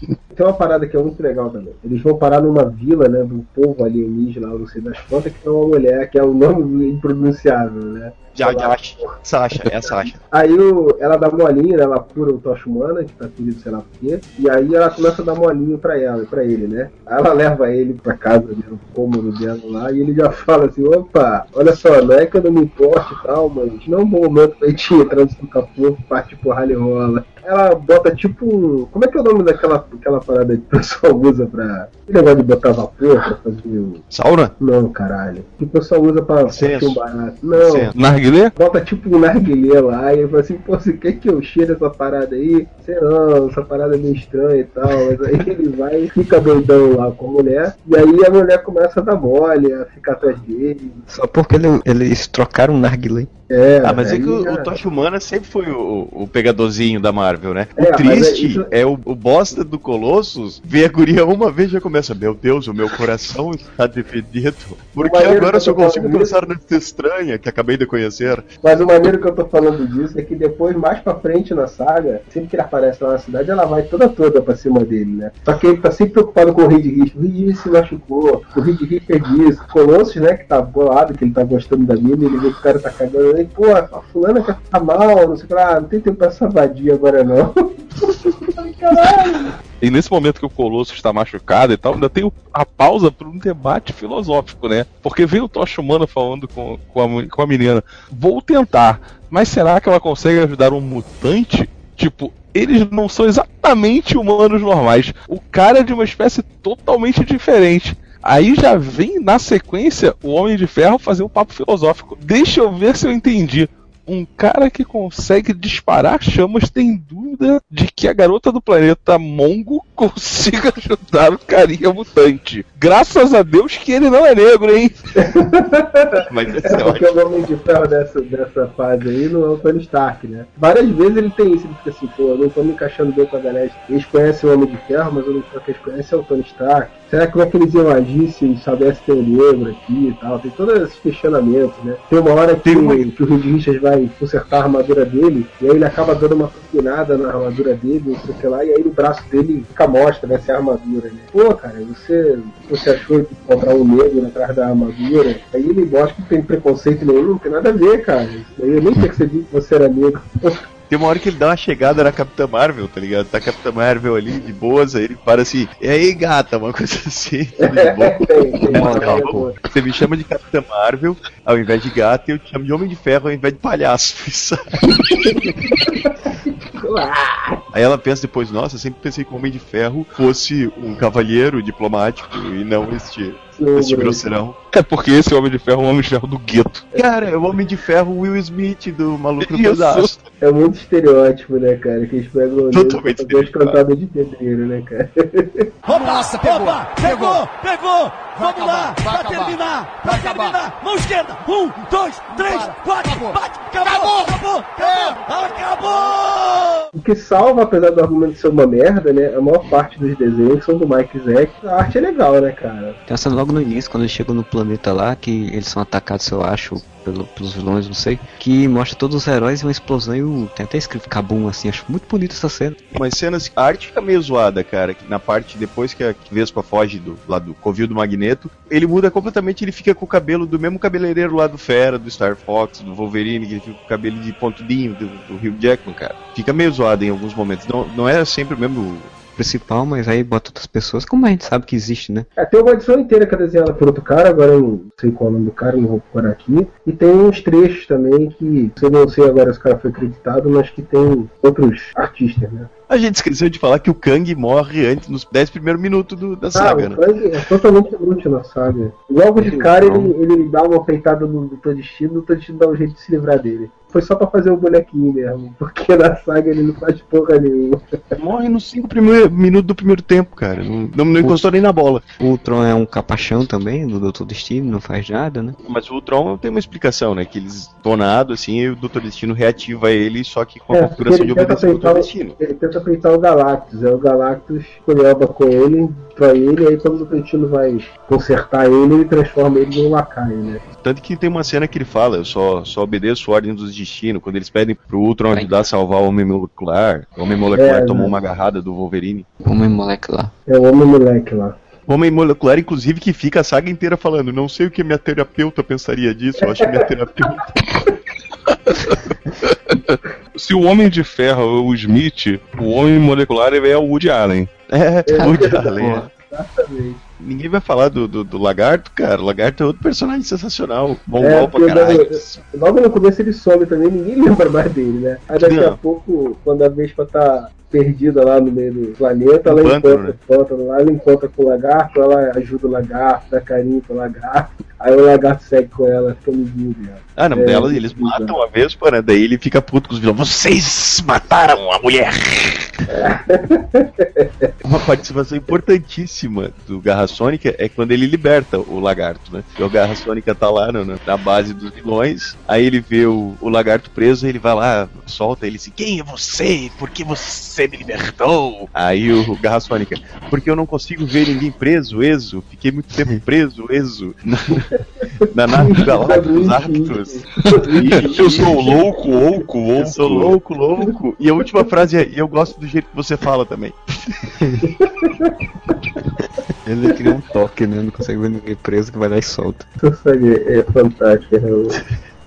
Tem uma parada que é muito legal também. Eles vão parar numa vila, né, do povo alienígena, não sei das quantas, que tem uma mulher, que é um nome impronunciável, né? Já, já, Sasha, é a Sasha. Aí o, ela dá molinho, né? Ela cura o Tocha Humana, que tá ferido, sei lá por quê. E aí ela começa a dar molinho pra ela, pra ele, né? Aí ela leva ele pra casa, né, no cômodo dela lá, e ele já fala assim, opa, olha só, não é que eu não me importe e tal, mas não é um bom momento pra gente entrar no capô, parte porralho e rola. Ela bota tipo. um- Como é que é o nome daquela aquela parada que o pessoal usa pra. Que negócio de botar vapor pra fazer o. Sauna? Não, caralho. Que o pessoal usa pra curtir um barato. Não. Narguilé. Narguilé? Bota tipo um narguilé lá e ele fala assim, pô, você quer que eu cheire essa parada aí? Sei não, essa parada é meio estranha e tal. Mas aí ele vai e fica doidão lá com a mulher. E aí a mulher começa a dar mole, a ficar atrás dele. Só porque ele- eles trocaram um narguilé. É, Ah, mas é que o, já- o Tocha Humana sempre foi o, o pegadorzinho da Marvel, né? É, o mas triste é isso- é, o, o bosta do Colossus ver a guria uma vez e já começa, meu Deus, o meu coração está dividido. Porque agora eu só tô consigo pensar nessa estranha que acabei de conhecer. Mas o maneiro que eu tô falando disso é que depois, mais pra frente na saga, sempre que ele aparece lá na cidade, ela vai toda toda pra cima dele, né? Só que ele tá sempre preocupado com o Reed Richards. O Reed Richards se machucou, o Reed Richards disso. O Colossus, né, que tá bolado, que ele tá gostando da mina, ele vê que o cara tá cagando. Ele, pô, a fulana quer ficar mal, não sei o que lá, não tem tempo pra essa vadia agora não. Caralho! E nesse momento que o Colosso está machucado e tal, ainda tem a pausa para um debate filosófico, né? Porque vem o Tocha Humana falando com, com, a, com a menina: Vou tentar, mas será que ela consegue ajudar um mutante? Tipo, eles não são exatamente humanos normais. O cara é de uma espécie totalmente diferente. Aí já vem na sequência o Homem de Ferro fazer um papo filosófico. Deixa eu ver se eu entendi. Um cara que consegue disparar chamas tem dúvida de que a garota do planeta Mongo consiga ajudar o carinha mutante. Graças a Deus que ele não é negro, hein? Mas É porque o Homem de Ferro dessa, dessa fase aí não é o Tony Stark, né? Várias vezes ele tem isso, ele fica assim, pô, eu não tô me encaixando bem com a galera. Eles conhecem o Homem de Ferro, mas o único que eles conhecem é o Tony Stark. Será que como é que eles iam agir se soubesse ter um negro aqui e tal? Tem todos esses questionamentos, né? Tem uma hora que, o, que o Reed Richards vai consertar a armadura dele, e aí ele acaba dando uma turbinada na armadura dele, não sei lá, e aí o braço dele fica mostra, né? Armadura, né? Pô, cara, você, você achou de comprar um negro atrás da armadura? Aí ele mostra que não tem preconceito nenhum, não tem nada a ver, cara. Daí eu nem percebi que você era negro. Tem uma hora que ele dá uma chegada na Capitã Marvel, tá ligado? Tá a Capitã Marvel ali, de boas, aí ele para assim, e aí gata, uma coisa assim, tudo de boa. tem, tem, Ela tem, fala, tem, "Pô, Você me chama de Capitã Marvel ao invés de gata, e eu te chamo de Homem de Ferro ao invés de palhaço. Isso. Aí ela pensa depois, nossa, eu sempre pensei que o Homem de Ferro fosse um cavalheiro diplomático e não este, este grosseirão. É porque esse Homem de Ferro é um Homem de Ferro do gueto. Cara, é o Homem de Ferro Will Smith do Maluco no Isso. Pedaço. É muito estereótipo, né, cara? Que eles pegam o Totalmente dois cantados de pedreiro, né, cara? Nossa, pegou, pegou, pegou, Vamos lá, pra terminar, pra terminar. Mão esquerda, um, dois, três, quatro, bate, acabou, acabou, acabou, acabou. O que salva, apesar do argumento ser uma merda, né? A maior parte dos desenhos são do Mike Zack. A arte é legal, né, cara? Tem essa logo no início, quando eles chegam no planeta lá, que eles são atacados, eu acho, pelo, pelos vilões, não sei, que mostra todos os heróis e uma explosão e o, tem até escrito Kabum, assim, acho muito bonito essa cena. Umas cenas, a arte fica meio zoada, cara. Na parte depois que a Vespa foge do, lá do covil do Magneto, ele muda completamente, ele fica com o cabelo do mesmo cabeleireiro lá do Fera, do Star Fox, do Wolverine, que ele fica com o cabelo de pontudinho do, do Hugh Jackman, cara. Fica meio zoado em alguns momentos. Não, não é sempre o mesmo. Principal, mas aí bota outras pessoas, como a gente sabe que existe, né? É, tem uma edição inteira que é desenhada por outro cara, agora eu não sei qual é o nome do cara, não vou procurar aqui. E tem uns trechos também que, eu não sei agora se o cara foi acreditado, mas que tem outros artistas, né? A gente esqueceu de falar que o Kang morre antes, nos 10 primeiros minutos do- da saga, ah, né? o Frank é totalmente inútil na saga. Logo de cara ele, ele dá uma peitada no Doutor Destino, o Doutor Destino dá um jeito de se livrar dele. Foi só pra fazer o bonequinho mesmo, porque na saga ele não faz porra nenhuma. Morre nos 5 minutos do primeiro tempo, cara. Não, não, não encostou nem na bola. O Ultron é um capachão também, do Doutor Destino, não faz nada, né? Mas o Ultron tem uma explicação, né? Que eles donado assim e o Doutor Destino reativa ele, só que com a É, configuração de ele tenta, obedecer o peitar, Doutor o- Destino. ele tenta peitar o Galactus, aí o Galactus colheba com ele, destrói ele, aí quando o Destino vai consertar ele, ele transforma ele num lacaio, né? Tanto que tem uma cena que ele fala, eu só, só obedeço ordem dos destinos, quando eles pedem pro Ultron ajudar a salvar o Homem Molecular. O Homem Molecular É, tomou né? uma agarrada do Wolverine. Homem molecular. É o homem moleque lá. O Homem Molecular, inclusive, que fica a saga inteira falando, não sei o que minha terapeuta pensaria disso, eu acho que minha terapeuta... Se o Homem de Ferro é o Smith, o Homem Molecular é o Woody Allen. É, Woody Allen. é. Exatamente. Ninguém vai falar do, do, do Lagarto, cara. O Lagarto é outro personagem sensacional. Bom É, pra caralho. logo- Logo no começo ele some também, ninguém lembra mais dele, né? Aí daqui a Não. pouco, quando a Vespa tá perdida lá no meio do planeta, ela pântano, encontra o pântano lá, ela encontra com o lagarto, ela ajuda o lagarto, dá carinho pro lagarto, aí o lagarto segue com ela, fica amiguinho dela. Ah, não, É, dela eles matam a Vespa, né? Daí ele fica puto com os vilões. Vocês mataram a mulher! Uma participação importantíssima do Garra Sônica é quando ele liberta o lagarto, né? E o Garra Sônica tá lá no- no- na base dos vilões, aí ele vê o, o lagarto preso, ele vai lá, solta ele assim: Quem é você? Por que você me libertou? Aí o, o Garra Sônica: Porque eu não consigo ver ninguém preso, Exo. Fiquei muito tempo preso, Exo. Na, na nave do Galactus Arctus. Eu sou louco, louco, louco. Eu sou louco, louco. E a última frase é: e eu gosto do jeito que você fala também. Ele cria um toque, né? Não consegue ver ninguém preso que vai lá e solta. É fantástica, realmente.